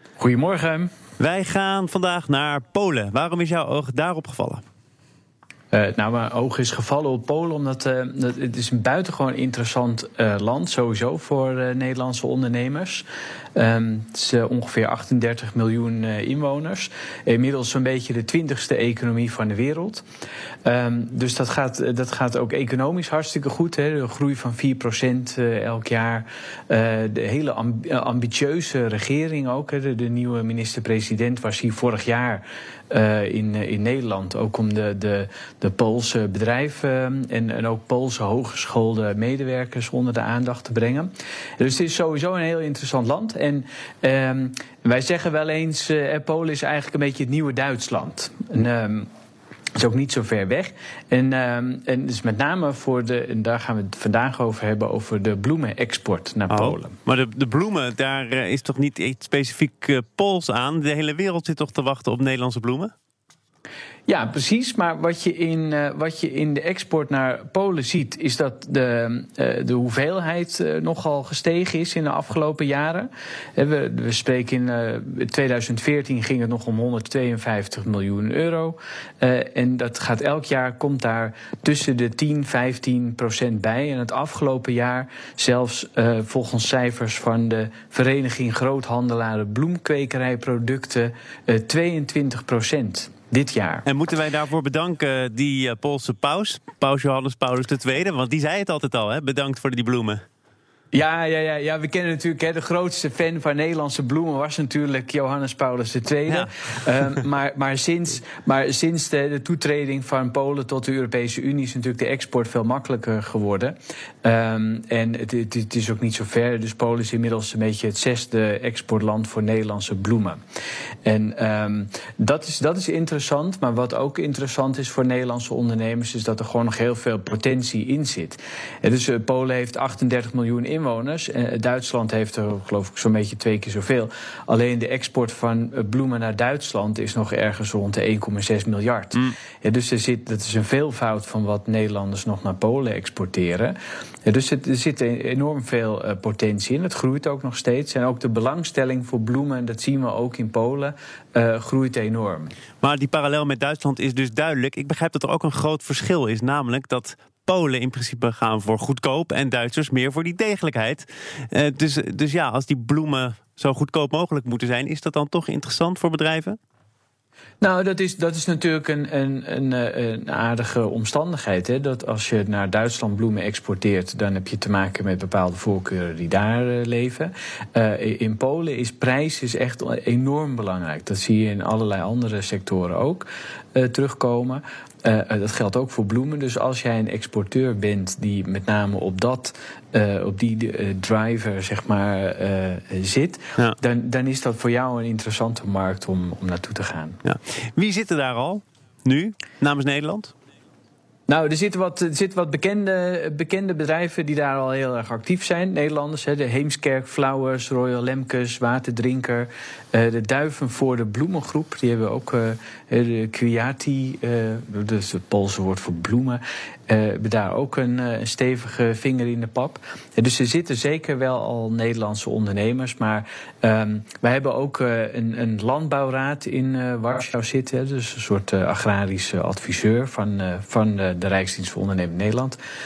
Goedemorgen. Wij gaan vandaag naar Polen. Waarom is jouw oog daarop gevallen? Uh, nou, mijn oog is gevallen op Polen omdat uh, het is een buitengewoon interessant uh, land, sowieso voor Nederlandse ondernemers. Um, het is ongeveer 38 miljoen inwoners. Inmiddels zo'n beetje de twintigste economie van de wereld. Um, dus dat gaat, dat gaat ook economisch hartstikke goed. Hè. Een groei van 4% elk jaar. de hele amb ambitieuze regering ook. Hè. De, de nieuwe minister-president was hier vorig jaar in, in Nederland. Ook om de, de de Poolse bedrijven en, en ook Poolse hogeschoolde medewerkers onder de aandacht te brengen. Dus het is sowieso een heel interessant land. En um, wij zeggen wel eens, uh, Polen is eigenlijk een beetje het nieuwe Duitsland. En, um, is ook niet zo ver weg. En, um, en dus met name voor de, en daar gaan we het vandaag over hebben, over de bloemenexport naar oh, Polen. Maar de, de bloemen, daar is toch niet iets specifiek uh, Pools aan? De hele wereld zit toch te wachten op Nederlandse bloemen? Ja, precies. Maar wat je in, uh, wat je in de export naar Polen ziet, is dat de, uh, de hoeveelheid uh, nogal gestegen is in de afgelopen jaren. We, we spreken in 2014 ging het nog om 152 miljoen euro. en dat gaat elk jaar, komt daar tussen de 10, 15 procent bij. En het afgelopen jaar zelfs volgens cijfers van de Vereniging Groothandelaren Bloemkwekerijproducten 22 procent dit jaar. En moeten wij daarvoor bedanken die uh, Poolse paus, paus Johannes Paulus II? Want die zei het altijd al, hè? bedankt voor die bloemen. Ja, ja, ja, ja, we kennen natuurlijk hè, de grootste fan van Nederlandse bloemen was natuurlijk Johannes Paulus II. Ja. Um, maar, maar sinds, maar sinds de, de, toetreding van Polen tot de Europese Unie is natuurlijk de export veel makkelijker geworden. Um, en het, het, het, is ook niet zo ver. Dus Polen is inmiddels een beetje het zesde exportland voor Nederlandse bloemen. En um, dat, is, dat is interessant. Maar wat ook interessant is voor Nederlandse ondernemers, is dat er gewoon nog heel veel potentie in zit. En dus uh, Polen heeft 38 miljoen inwoners inwoners. Duitsland heeft er geloof ik zo'n beetje twee keer zoveel. Alleen de export van eh, bloemen naar Duitsland is nog ergens rond de 1,6 miljard. Mm. Ja, dus er zit, dat is een veelvoud van wat Nederlanders nog naar Polen exporteren. Ja, dus het, er zit enorm veel uh, potentie in. Het groeit ook nog steeds. En ook de belangstelling voor bloemen, dat zien we ook in Polen, uh, groeit enorm. Maar die parallel met Duitsland is dus duidelijk. Ik begrijp dat er ook een groot verschil is. Namelijk dat Polen in principe gaan voor goedkoop en Duitsers meer voor die degelijkheid. Uh, dus, dus ja, als die bloemen zo goedkoop mogelijk moeten zijn, is dat dan toch interessant voor bedrijven? Nou, dat is, dat is natuurlijk een, een, een, eh, een aardige omstandigheid. Hè? Dat als je naar Duitsland bloemen exporteert, dan heb je te maken met bepaalde voorkeuren die daar uh, leven. In Polen is prijs is echt enorm belangrijk. Dat zie je in allerlei andere sectoren ook terugkomen. Uh, dat geldt ook voor bloemen. Dus als jij een exporteur bent die met name op dat, uh, op die uh, driver zeg maar zit, ja. dan, dan is dat voor jou een interessante markt om, om naartoe te gaan. Ja. Wie zitten daar al nu namens Nederland? Nou, er zitten wat, er zitten wat bekende, bekende bedrijven die daar al heel erg actief zijn. Nederlanders, hè, de Heemskerk, Flowers, Royal Lemkes, Waterdrinker. Uh, de Duiven voor de Bloemengroep. Die hebben ook uh, de Kwiati, dus het Poolse woord voor bloemen. hebben daar ook een, een, stevige vinger in de pap. dus er zitten zeker wel al Nederlandse ondernemers. Maar um, wij hebben ook een, een, landbouwraad in Warschau zitten. Dus een soort agrarische adviseur van, van de de Rijksdienst voor Ondernemend Nederland.